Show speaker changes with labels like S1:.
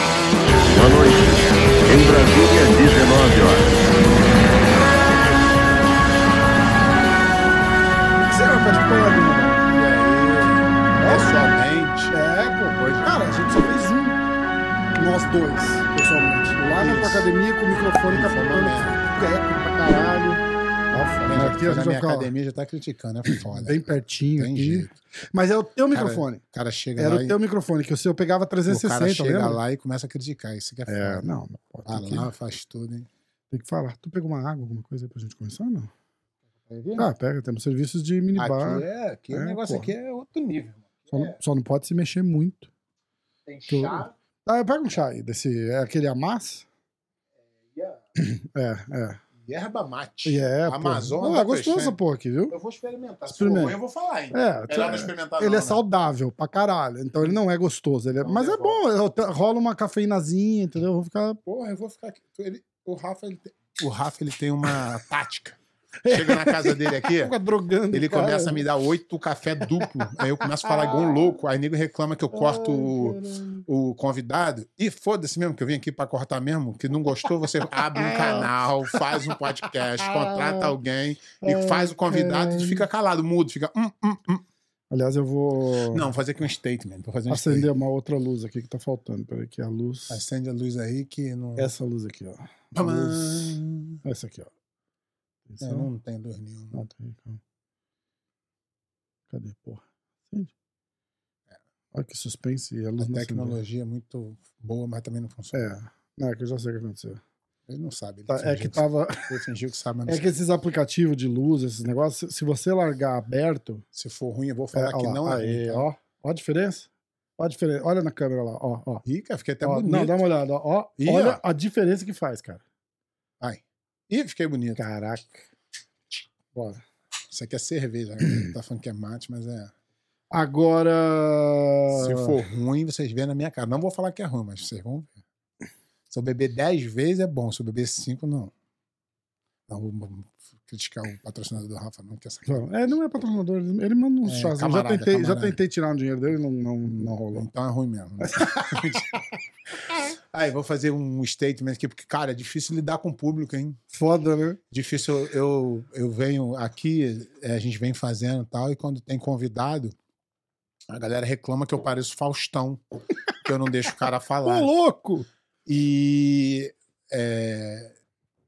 S1: Boa noite. Em Brasília, 19 horas.
S2: Você tá vai participar do.
S3: Pessoalmente.
S2: É, pô.
S3: Pois é.
S2: Cara, a gente só fez um. Nós dois, pessoalmente. Lá na
S3: Isso.
S2: academia com o microfone
S3: Isso, é uma
S2: capotando
S3: merda.
S2: teco pra caralho.
S3: Ó, foda.
S2: Aqui a
S3: Aqui
S2: gente
S3: na
S2: vai
S3: minha
S2: ficar, ó,
S3: academia já tá criticando, é foda.
S2: Bem pertinho
S3: Tem
S2: aqui.
S3: jeito.
S2: Mas é o
S3: Cara,
S2: teu microfone.
S3: O cara chega
S2: Era
S3: lá
S2: o teu microfone, que o seu pegava
S3: e... O
S2: 360,
S3: cara chega
S2: lembra?
S3: lá e começa a criticar. Isso que é foda.
S2: É, não. Pô,
S3: Vai
S2: tem, que,
S3: lá, faz tudo, hein?
S2: tem que falar. Tu pegou uma água, alguma coisa aí pra gente começar ou não? Ah, pega. Temos serviços de minibar.
S3: Aqui é, aqui
S2: É,
S3: o negócio
S2: porra.
S3: aqui é outro nível.
S2: Só, não, só não pode se mexer muito.
S3: Tem
S2: Que eu- Ah, pega um chá aí. Desse, é aquele amassa? É, é.
S3: e erva mate.
S2: E é, pô.
S3: Amazônia
S2: Não,
S3: tá
S2: é gostoso essa
S3: fechando.
S2: porra aqui, viu?
S3: Eu vou experimentar. Se for
S2: Experimenta.
S3: ruim, eu vou falar, hein?
S2: É,
S3: Melhor não
S2: tch-
S3: experimentar
S2: ele
S3: não,
S2: é
S3: né?
S2: saudável pra caralho. Então ele não é gostoso. Ele é-
S3: Não,
S2: mas é
S3: é
S2: bom. eu te- rola uma cafeinazinha, entendeu? Eu vou ficar.
S3: Porra, eu vou ficar aqui. Ele- o, Rafa, ele tem, o Rafa, ele tem uma tática.
S2: É.
S3: Chega na casa dele aqui,
S2: ficar drogando.
S3: ele
S2: cara.
S3: começa a me dar oito café duplo. Aí eu começo a falar igual um louco. Aí nego reclama que eu corto o, o convidado. E foda-se mesmo, que eu vim aqui pra cortar mesmo. Que não gostou, você abre um canal, faz um podcast, contrata alguém e faz o convidado e fica calado, mudo, fica. Hum, hum, hum.
S2: Aliás, eu vou
S3: Não, vou fazer aqui um statement. Vou fazer um
S2: acender uma outra luz aqui que tá faltando. Peraí, que a luz.
S3: statement. Acende a luz aí que não.
S2: Essa luz aqui, ó. A luz- Essa aqui, ó. Isso,
S3: É,
S2: não...
S3: não tem luz nenhuma.
S2: tá aí, calma. Cadê, porra? Entende? Olha que suspense e a luz
S3: A
S2: não acendeu.
S3: tecnologia é muito boa, mas também não funciona.
S2: É. Não, é que eu já sei o que aconteceu.
S3: Ele não sabe. Ele,
S2: Tá, é
S3: fingiu,
S2: que tava.
S3: ele fingiu que sabe, mas não
S2: É que esses aplicativos de luz, esses negócios, se- se você largar aberto,
S3: sabe. se for ruim, eu vou
S2: é, né?
S3: falar
S2: ó
S3: que
S2: lá,
S3: não é
S2: aí,
S3: ruim. tá?
S2: ó, ó a diferença. Ó a diferença. Olha na câmera lá, ó, ó.
S3: Ih, cara, fiquei até
S2: Ó,
S3: bonito.
S2: não, dá uma olhada, ó. Tá ó
S3: Ih,
S2: olha a diferença que faz, cara.
S3: Ai. Ih, fiquei bonito.
S2: Caraca. Bora.
S3: Isso aqui é cerveja. né? tá falando que é mate, mas é.
S2: Agora. Ah.
S3: Se for ruim, vocês veem na minha cara. Não vou falar que é ruim, mas vocês vão ver. Se eu beber 10 vezes é bom, se eu beber 5, não. Não vou- vou criticar o patrocinador do Rafa, não, que essa
S2: Não, É, não é patrocinador, ele ele manda uns
S3: É,
S2: chazinhos.
S3: camarada,
S2: já, tentei, já
S3: camarada.
S2: tentei tirar o dinheiro dele, não, não, não rolou.
S3: Então é ruim mesmo. Aí, vou fazer um statement aqui, porque, cara, é difícil lidar com o público, hein?
S2: Foda, né?
S3: Difícil, eu, eu venho aqui, é, a gente vem fazendo e tal, e quando tem convidado, a galera reclama que eu pareço Faustão, que eu não deixo o cara
S2: Ô,
S3: falar.
S2: louco!
S3: E é,